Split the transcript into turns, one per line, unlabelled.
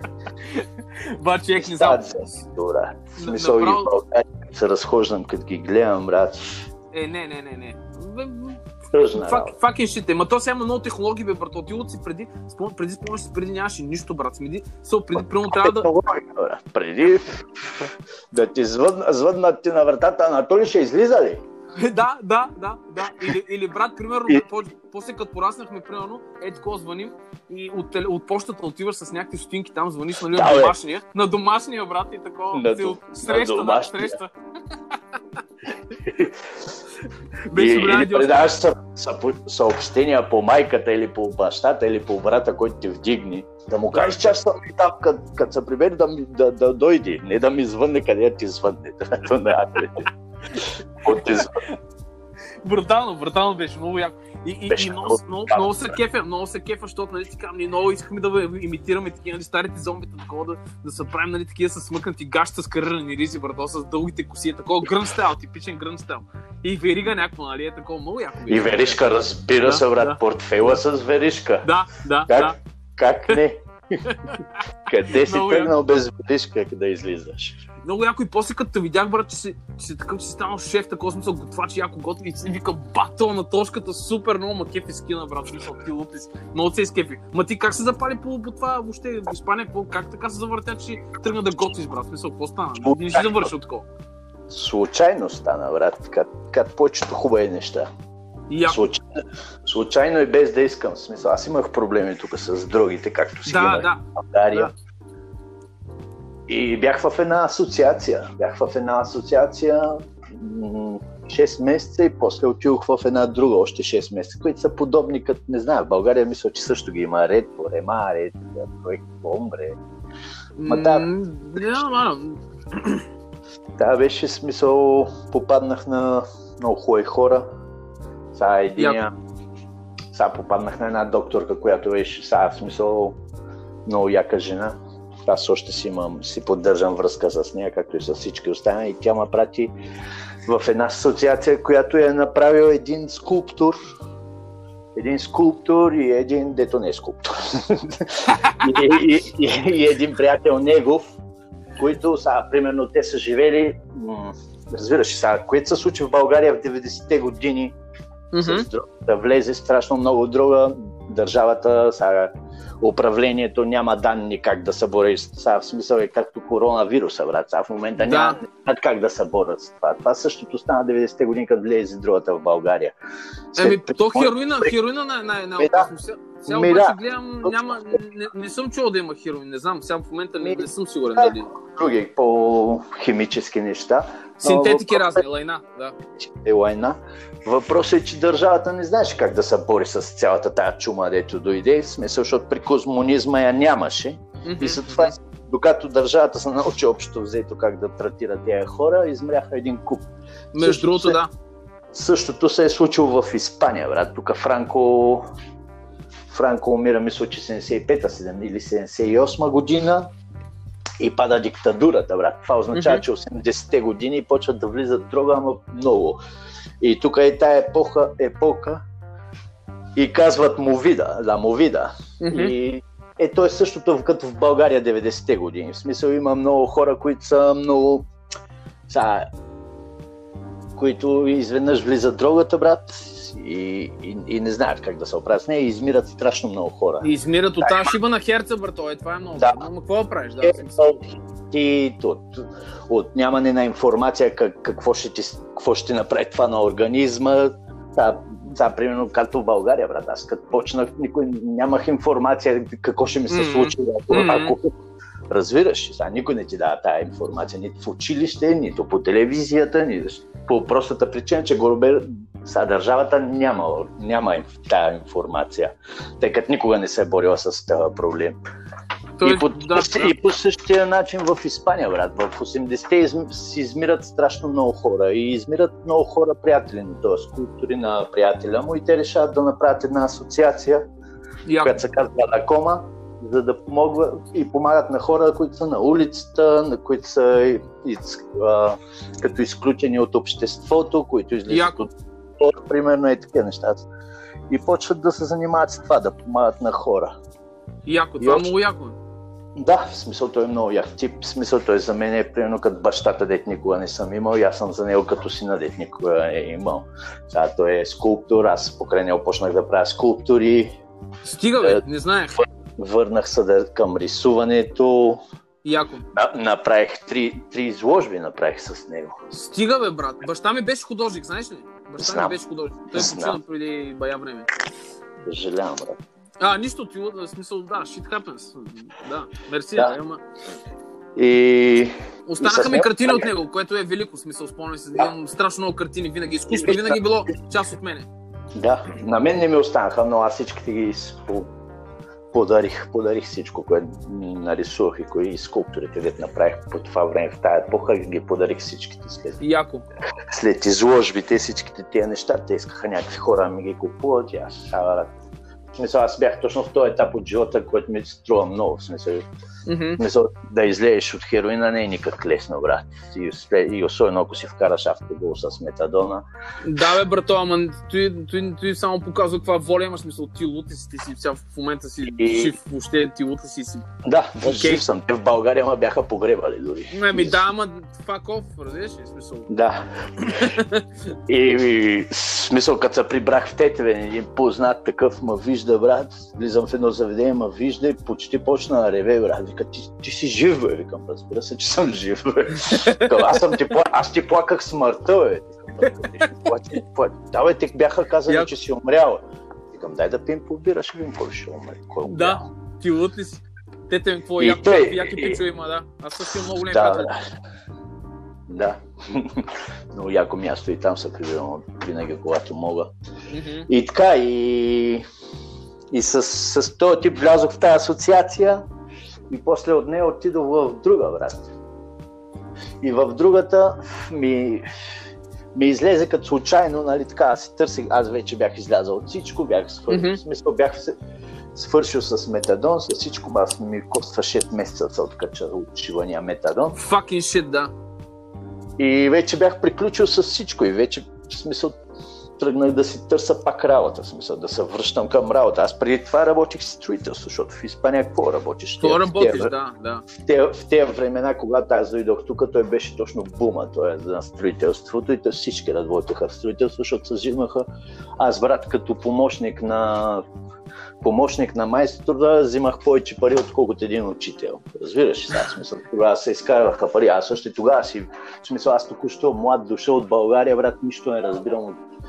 Ба, човек не знам.
В смисъл и
Направо-
като се разхождам, като ги гледам, брат.
Е, не, не, не, не. Бе, бе,
Тъжна
Фак, факен. Ма то сега има много технологии, бе, брат. Отиват си преди, спом- преди спомняш си, преди нямаше нищо, брат. Смеди, со, преди, примерно трябва да...
Преди да ти звъдна, звъднат ти на вратата, Анатолий ще излиза ли?
да, да, да, да. Или, или брат, примерно,
И-
по- после като пораснахме, примерно, е такова звъним и от, от почтата отиваш с някакви стотинки там, звъниш нали,
Да,
на
бе.
домашния, на домашния брат и такова.
На до-
от- среща,
на
среща. Беше
и, или предаваш съ, съ, съобщения по майката или по бащата или по брата, който те вдигни. Да му кажеш, че аз съм и там, като, се прибери да, да, да, дойде. Не да ми звънне къде ти звънне. От ти звънне.
Брутално, брутално беше, много яко. И, и,
Беше
и много, се кефя, много се кефя, защото нали, казвам, ние много искахме да имитираме такива нали, старите зомбита, такова да, да се правим нали, такива с смъкнати гаща с карирани ризи, брато, с дългите коси, е такова грън стайл, типичен грън стайл. И верига някакво, нали, е такова много яко.
И веришка, разбира
Да,
се, брат.
да.
Портфела с веришка.
Да, да,
Как?
да.
Как не? Къде си тръгнал без веришка да излизаш?
Много яко и после като те видях, брат, че си, че си такъв, че си станал шеф, такова смисъл, готвач, яко готви. И си вика, батъл на точката, супер много ма кефи скина, брат, смисъл, ти лупи си. Много се изкефи. Ма ти как се запали по, по това въобще в Испания? Какво- Как така се завъртя, че тръгна да готвиш, брат? Смисъл, какво стана? Не си завършил такова.
Случайно стана, брат. Как повечето хубави неща.
Яко.
Случайно, случайно и без да искам. Смисъл, аз имах проблеми тук с другите, както си
Да,
имах
да.
в България.
Да.
И бях в една асоциация. Бях в една асоциация м, 6 месеца и после отидох в една друга още 6 месеца, които са подобни като, не знам, в България мисля, че също ги има Ред, Рема, Ред, проект Бомбре. Ма да.
Ма,
Да, беше смисъл, попаднах на много хубави хора. Сега единия, сега попаднах на една докторка, която беше, сега в смисъл, много яка жена. Аз още си имам, си поддържам връзка с нея, както и с всички останали. И тя ме прати в една асоциация, която е направил един скулптор. Един скулптор и един, дето не е скулптор. и, и, и, и, един приятел негов, които са, примерно, те са живели, разбираш, сега, което се случи в България в 90-те години, С дрогата влезе страшно много друга. Държавата, сега, управлението няма данни как да се бори. Сега, в смисъл е както коронавируса, брат. Сега в момента
Да.
няма как да се борят с това. Това същото стана 90-те години, като влезе другата в България. След-
Еми, то хероина, хероина на, на, на
Ми да.
опасно. Сега, сега
Ми
обаче
да.
гледам, няма, не, не, съм чувал да има хероин, не знам, сега в момента не, не съм сигурен
да.
дали.
други по-химически неща.
Синтетики разни, лайна, да.
е война. Въпросът е, че държавата не знаеше как да се бори с цялата тая чума, дето дойде. В смисъл, защото при комунизма я нямаше.
Мгм.
И затова, докато държавата се научи общо взето как да тратира тези хора, измряха един куп.
Между другото, да.
Същото се е случило в Испания, брат. Тук Франко, Франко умира, мисля, че 75-та 7 или 78 година и пада диктатурата, брат. Това означава,
Мгм.
че 80-те години почват да влизат дрога, ама много. И тук е тая епоха, епоха и казват мовида, да, мовида.
Мгм.
И е, то е същото като в България 90-те години. В смисъл има много хора, които са много... Са, които изведнъж влизат дрогата, брат, и, и, и не знаят как да се оправят с нея и измират страшно много хора.
И измират от тази шиба на херца, брато, е, това е много.
Да.
Ама какво правиш, да?
Е, ти от, от нямане на информация как, какво, ще ти, какво ще направи това на организма. Да, да, примерно, както в България, брат, аз като почнах, никой нямах информация какво ще ми се случи, ако,
Мгм.
ако Разбираш, сега никой не ти дава тая информация, нито в училище, нито по телевизията, ни по простата причина, че горе сега държавата няма, няма тая информация, тъй като никога не се е борила с този проблем.
Той,
и, по,
да, да.
и по същия начин в Испания, брат. В 80-те из, си измират страшно много хора и измират много хора приятели на този скулптори на приятеля му и те решават да направят една асоциация,
Яко.
която се казва Лакома, за да помогват и помагат на хора, които са на улицата, на които са из, а, като изключени от обществото, които излизат
Яко.
от спорт, примерно и такива неща. И почват да се занимават с това, да помагат на хора.
Яко, това е много яко.
Да, в смисъл той е много як тип. В смисъл той за мен е примерно като бащата, дет никога не съм имал и аз съм за него като сина, дет никога е имал. Сега той е скулптор, аз покрай него почнах да правя скулптури,
Стига, бе,
Е,
не знаех.
върнах се да, към рисуването,
Яко.
на, направих три, три изложби направих с него.
Стига, бе, брат. Баща ми беше художник, знаеш ли? Баща
Знам.
ми беше художник. Той
Знам.
почина преди бая време.
Съжалявам, брат.
А, нищо, ти, в смисъл, да, shit happens. Да, мерси,
Да.
да. ама...
И,
Останаха ми картини от него, което е велико, смисъл, спомням се, имам страшно много картини, винаги изкуство, винаги било част от мене.
Да, на мен не ми останаха, но аз всичките ги с- по- подарих, подарих всичко, което нарисувах и кои скулптурите, дето направих по това време в тая епоха, ги подарих всичките след,
Яко.
след изложбите, всичките тия неща, те искаха някакви хора да ми ги купуват и аз, а, в смисъл, аз бях точно в този етап от живота, който ми струва много, в смисъл, Смисъл да излезеш от хероина не е никак лесно, брат. И, и особено ако си вкараш автогол с метадона,
Да, бе, брато, ама той, той, той само показва каква воля имаш, смисъл, ти лута си, ти си сега в момента си
И-
жив, въобще ти лута си си.
Да,
Окей.
жив съм. Те в България ма бяха погребали дори.
Не, ми да, ама fuck off, разбираш ли, смисъл.
Да. И, и смисъл, като се прибрах в Тетеве, един познат такъв ма вижда, брат, влизам в едно заведение, ма вижда и почти почна да реве, брат. Вика, ти, ти си жив, бе. Викам, разбира се, че съм жив, бе. Аз, съм ти, аз ти плаках смъртта, бе. Да, бе, ти бяха казали, че си умрял. Викам, дай да пием по бира, ще видим кой ще умре. Кой е
Да, ти лут ли си? Те те какво яки, яки,
и-
пичове има, да. Аз също имам много големи
Да, да. Да. Много яко място и там се прибирам винаги, когато мога. И така, и, и с, с този тип влязох в тази асоциация и после от нея отидох в друга, брат. И в другата ми, ми излезе като случайно, нали така, аз си търсих, аз вече бях излязъл от всичко, бях свършил, в смисъл бях се, свършил с метадон, с всичко, аз ми коства 6 месеца да се откача от шивания метадон.
Fucking shit, да.
И вече бях приключил с всичко и вече, в смисъл, тръгнах да си търся пак работа, в смисъл, да се връщам към работа. Аз преди това работих в строителство, защото в Испания какво работиш?
Какво
Те- в
работиш,
тези-
да, да.
В тези, в тези времена, когато аз дойдох тук, той беше точно бума, той е на строителството и те всички работеха в строителство, защото се взимаха. Аз, брат, като помощник на помощник на майстора, взимах повече пари, отколкото един учител. Разбираш ли сега? Смисъл, тогава се изкарваха пари. Аз също и тогава си, в смисъл, аз току-що млад дошъл от България, брат, нищо не разбирам от